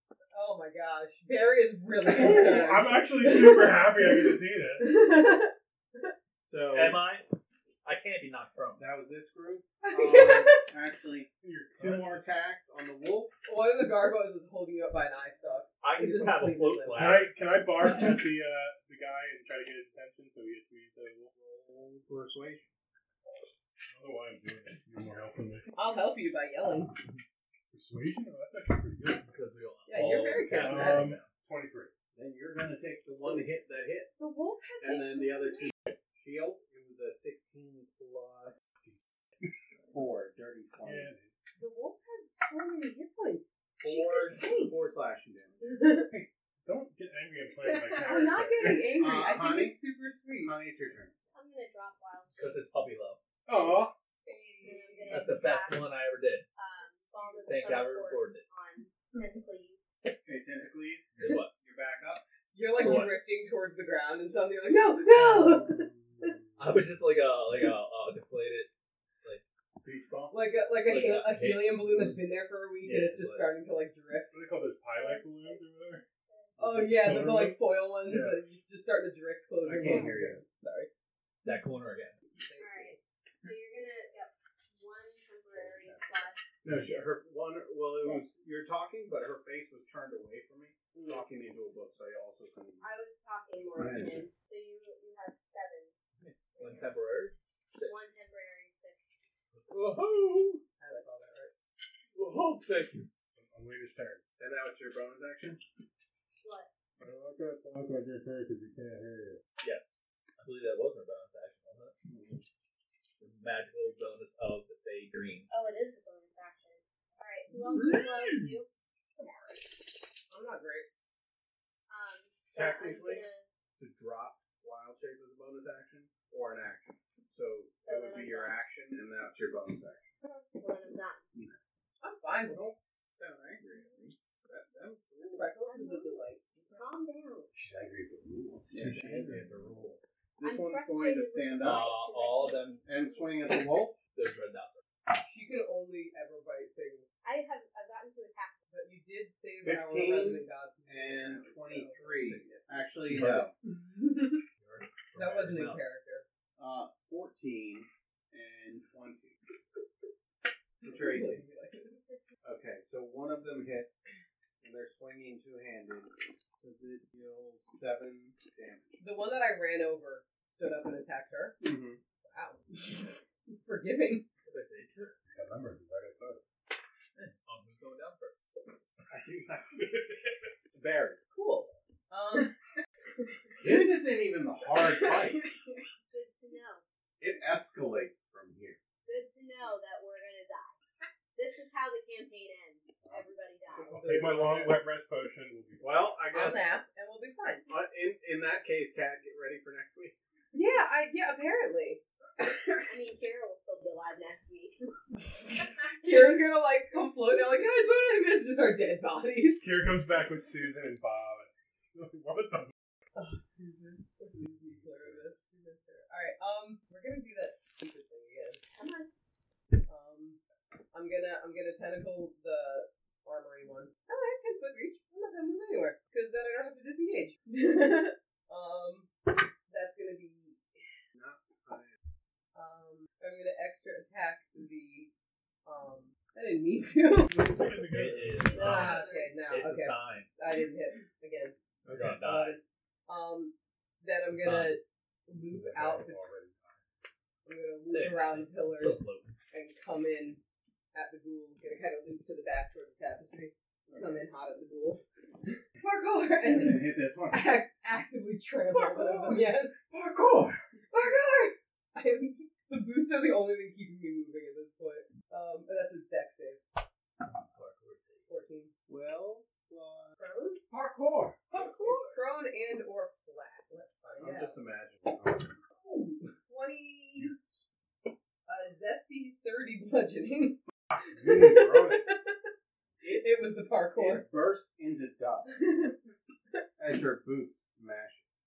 Oh my gosh. Barry is really Oh, I'm concerned. actually super happy I get to see this. So Am I? I can't be knocked prone. that was this group. Yeah. Um, actually, two more attacks on the wolf. One of the gargoyles is holding you up by an eye stalk. I can just have a float Can flag. I can I bark at the uh, the guy and try to get his attention so he just needs to roll? Persuasion. I don't know why I'm doing this. You more help than me. I'll help you by yelling. Persuasion? Oh, that's actually pretty good. Because we all Yeah, you're very all- charismatic. Um, Twenty-three. Then you're gonna take the one hit that hit. The wolf has And then the other two shield. It was a sixteen plus four, dirty twenty. Yeah. the wolf has Uh, Uh, back. one I ever did. Um, fall into Thank some God we sort recorded it. on tentacles. Okay, tentacles, Did what? you're back up. You're like What? drifting towards the ground, and suddenly you're like, no, no! I was just like a like a, a deflated. Beach ball. Like a, like a, Like hel- a a hit. helium balloon that's been there for a week, and Yeah, it's just but- starting to like drift. What do they call those pilot balloons or whatever? Oh yeah, the, Solar the like foil ones Yeah. that you just starting to drift closer. I and can't closer. hear you. Sorry. That corner again. Alright. So you're gonna get one temporary plus. No, she, her one. Well, it was you're talking, but her face was turned away from me, Mm. talking into a book. So I also couldn't. I was talking more Right. than so you you have seven. One temporary. One temporary six. Woohoo! I like all that, right? Woohoo! Thank you. On Lena's turn. And now it's your bonus action. What? I don't like that talk like you're because you can't hear you. I believe that was our bonus action, wasn't it? Mm-hmm. The magical bonus of the Fey Dream. Oh it is a bonus action. Alright, who else do you want to do? I'm not great. Um so I'm Technically. gonna- To drop wild shape as a bonus action or an action. So it would be your action, and that's your bonus action. well, then I'm not. I'm fine. But don't Sound angry at me? That, that was remember, I told you that the like. Calm down. She's angry at the rule. Yeah, she's angry at the rule. This one's I'm going to frustrated with stand Uh, up all of them, and swing at the wolf. they're red dots. She could only ever bite things, I have I've gotten to attack. but you did save our 15 resident god And 23. Actually, Yeah. no. That wasn't in No. character. Uh, 14 and 20. Which are 18. Okay, so one of them hit, and they're swinging two handed. Does it deal 7 damage? The one that I ran over stood up and attacked her. Mm-hmm. Wow. Forgiving. Remember, Um, who's going down first? Barry. Cool. Um, This isn't even the hard fight. Good to know. It escalates from here. Good to know that we're gonna die. This is how the campaign ends. Everybody dies. I'll take my long wet rest potion. We'll be Well, I I'll nap and we'll be fine. uh, in, in that case, Cat, get ready for next week. Yeah, I yeah, apparently. I mean, Carol will still be alive next week. Kira's gonna like come float down like, guys, what did I miss? Just our dead bodies. Here comes back with Susan and Bob. what the? Oh, Alright, um, we're gonna do that stupid thing again. Come on. Um, I'm gonna I'm gonna tentacle the armory one. Oh, I have ten foot reach. I'm not gonna move anywhere because then I don't have to disengage. um, that's gonna be. Um, I'm gonna extra attack the. Um, I didn't mean to. It is. ah, Uh, okay, no, it's okay, a sign. I didn't hit again. You're gonna Uh, die. Um, um, then I'm gonna move out. the- I'm gonna move There. around So pillars slow. and come in at the ghoul. Gonna kind of loop to the back toward the tapestry. Come in hot at the ghouls. Parkour! And And then hit this one. act, actively trample one of them. Yes. Parkour! Parkour! I am, the boots are the only thing keeping me moving at this point. Um, but that's a deck save. 14. Well, uh, Prone? parkour! Parkour! It's prone and or flat. Let's I'm find out. just Oh, imagining. Ooh, 20. Uh, zesty 30 bludgeoning. It was the parkour. It bursts into dust as your boot smash.